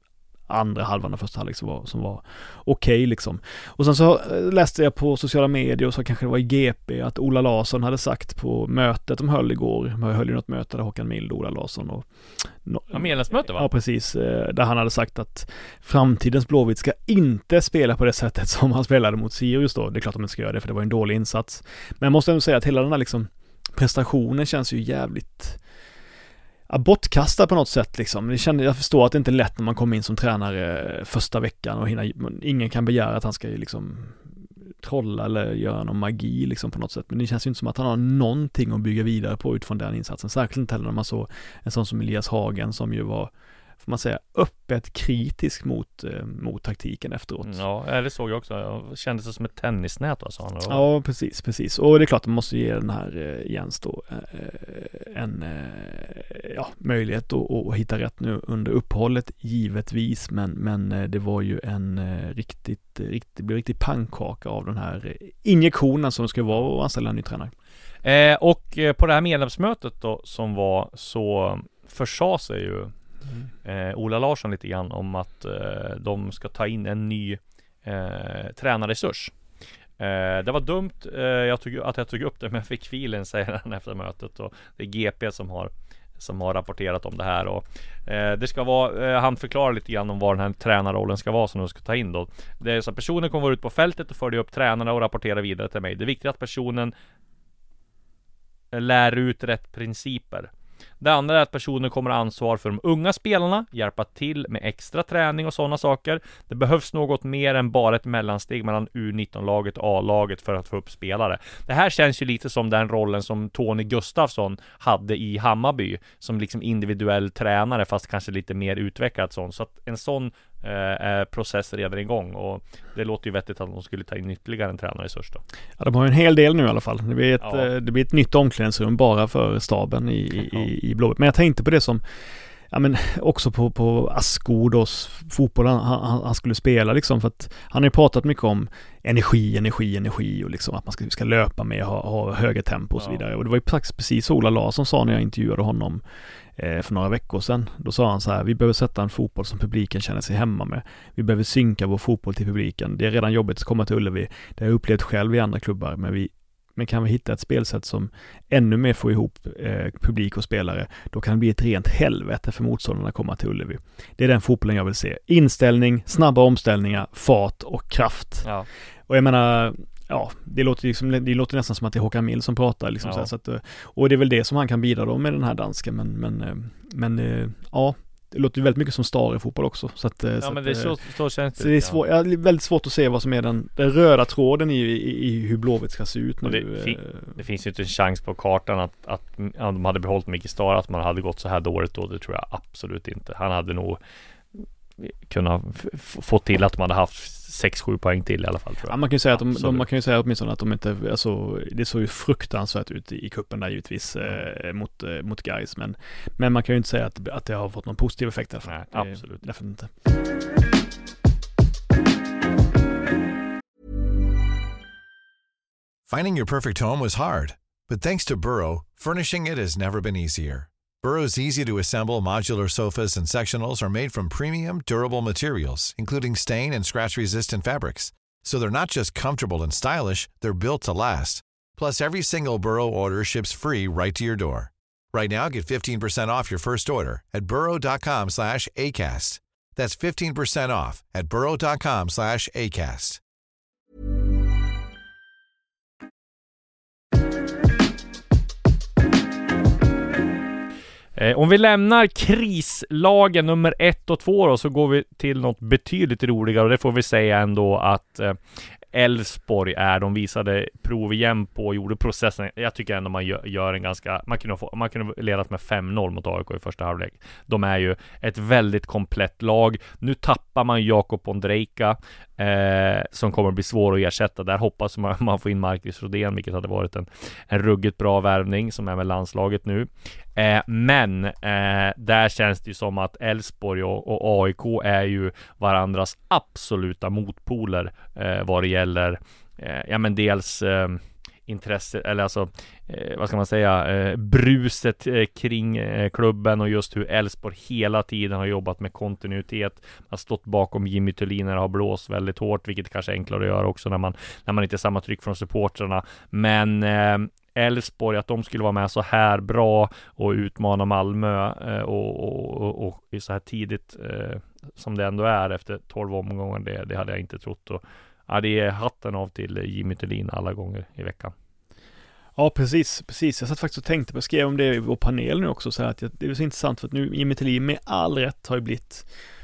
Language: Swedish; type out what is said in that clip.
andra halvan av första halvlek som var, som var okej liksom. Och sen så eh, läste jag på sociala medier och så kanske det var i GP att Ola Larsson hade sagt på mötet de höll igår, de höll ju något möte där Håkan Mild och Ola Larsson och no, Ja, medlemsmöte va? Ja, precis. eh, Där han hade sagt att framtidens Blåvitt ska inte spela på det sättet som han spelade mot Sirius då. Det är klart att de inte ska göra det, för det var en dålig insats. Men jag måste ändå säga att hela den här liksom prestationen känns ju jävligt ja, bortkastad på något sätt liksom. Jag förstår att det inte är lätt när man kommer in som tränare eh, första veckan och hinna, ingen kan begära att han ska ju liksom trolla eller göra någon magi liksom på något sätt. Men det känns ju inte som att han har någonting att bygga vidare på utifrån den insatsen. Särskilt inte heller när man såg en sån som Elias Hagen som ju var, får man säga, öppet kritisk mot, eh, mot taktiken efteråt. Mm, Ja, det såg jag också. Jag kände sig som ett tennisnät sa han. Ja, precis, precis. Och det är klart man måste ge den här eh, Jens då eh, en ja, möjlighet att, att hitta rätt nu under uppehållet givetvis. Men, men det var ju en riktigt, riktigt, det blev riktigt pannkaka av den här injektionen som ska vara att anställa en ny tränare. Eh, och på det här medlemsmötet då som var så försa sig ju eh, Ola Larsson lite grann om att eh, de ska ta in en ny eh, tränarresurs. Eh, det var dumt eh, jag tog, att jag tog upp det men jag fick filen säger han efter mötet och det är GP som har som har rapporterat om det här och eh, det ska vara, eh, han förklarar lite grann om vad den här tränarrollen ska vara som de ska ta in då. Det är så att personen kommer vara ut på fältet och följa upp tränarna och rapportera vidare till mig. Det är viktigt att personen eh, lär ut rätt principer. Det andra är att personen kommer ha ansvar för de unga spelarna, hjälpa till med extra träning och sådana saker. Det behövs något mer än bara ett mellansteg mellan U19-laget och A-laget för att få upp spelare. Det här känns ju lite som den rollen som Tony Gustafsson hade i Hammarby, som liksom individuell tränare fast kanske lite mer utvecklad sån. Så att en sån eh, process redan igång och det låter ju vettigt att de skulle ta in ytterligare en tränarresurs då. Ja, de har ju en hel del nu i alla fall. Det blir ett, Ja. eh, det blir ett nytt omklädningsrum bara för staben i, i, Ja. i, i Blåvitt. Men jag tänkte på det som, ja men också på, på Askodos fotboll han, han, han skulle spela liksom. För att han har ju pratat mycket om energi, energi, energi och liksom att man ska, ska löpa med, ha, ha högre tempo och så Ja. vidare. Och det var ju precis Ola Larsson sa när jag intervjuade honom för några veckor sedan. Då sa han så här, vi behöver sätta en fotboll som publiken känner sig hemma med. Vi behöver synka vår fotboll till publiken. Det är redan jobbigt att komma till Ullevi. Det har jag upplevt själv i andra klubbar, men vi men kan vi hitta ett spelsätt som ännu mer får ihop eh, publik och spelare, då kan det bli ett rent helvete för motståndarna att komma till Ullevi. Det är den fotbollen jag vill se. Inställning, snabba omställningar, fart och kraft. Ja. Och jag menar, ja, det låter, liksom, det låter nästan som att det är Håkan Mild som pratar. Liksom, Ja. så att, eh, och det är väl det som han kan bidra då med den här dansken, men, men, eh, men eh, ja, det låter ju väldigt mycket som star i fotboll också. Så att, Ja så men att, det är så, så känns det. så det är svår, ja, väldigt svårt att se vad som är den, den röda tråden i, i, i hur Blåvitt ska se ut nu. Det fi-. Det finns ju inte en chans på kartan att, att ja, de hade behållit Micke Star, att man hade gått så här dåligt då. Det tror jag absolut inte. Han hade nog kunnat få till att man hade haft 6-7 poäng till i alla fall tror Ja, jag. man kan ju säga att de, de, man kan ju säga åtminstone att de inte, alltså det såg ju fruktansvärt ut i, kuppen där givetvis eh, mot, eh, mot Gais men, men man kan ju inte säga att, att det har fått någon positiv effekt i alla fall. Nej, Det- absolut. Därför inte. Finding your perfect home was hard, but thanks to Burrow, furnishing it has never been easier. Burrow's easy to assemble modular sofas and sectionals are made from premium, durable materials, including stain and scratch resistant fabrics. So they're not just comfortable and stylish, they're built to last. Plus, every single Burrow order ships free right to your door. Right now, get 15% off your first order at burrow.com slash ACAST. That's 15% off at burrow.com slash ACAST. Eh, om vi lämnar krislagen nummer ett och två då, så går vi till något betydligt roligare och det får vi säga ändå att eh, Elfsborg är, de visade prov igen på och gjorde processen. Jag tycker ändå man gör, gör en ganska, man kunde, få, man kunde ledat med 5-0 mot AIK i första halvlek. De är ju ett väldigt komplett lag. Nu tappar man Jakob Ondrejka eh, som kommer att bli svår att ersätta. Där hoppas man man får in Marcus Rodén, vilket hade varit en, en ruggigt bra värvning som är med landslaget nu. Eh, men eh, där känns det ju som att Elfsborg och, och, AIK är ju varandras absoluta motpoler eh, vad det gäller, eh, ja men dels eh, intresse, eller alltså, eh, vad ska man säga, eh, bruset eh, kring eh, klubben och just hur Elfsborg hela tiden har jobbat med kontinuitet. Man har stått bakom Jimmy Thulin när det har blåst väldigt hårt, vilket kanske är enklare att göra också när man, när man inte har samma tryck från supportrarna. Men eh, Elfsborg, att de skulle vara med så här bra och utmana Malmö eh, och, och, och, och så här tidigt eh, som det ändå är efter 12 omgångar, det, det hade jag inte trott. Och, ja, det är hatten av till Jimmy Tillin alla gånger i veckan. Ja, precis, precis. Jag satt faktiskt och tänkte på, jag skrev om det i vår panel nu också, så här att det är så intressant för att nu Jimmy Tillin med all rätt har ju blivit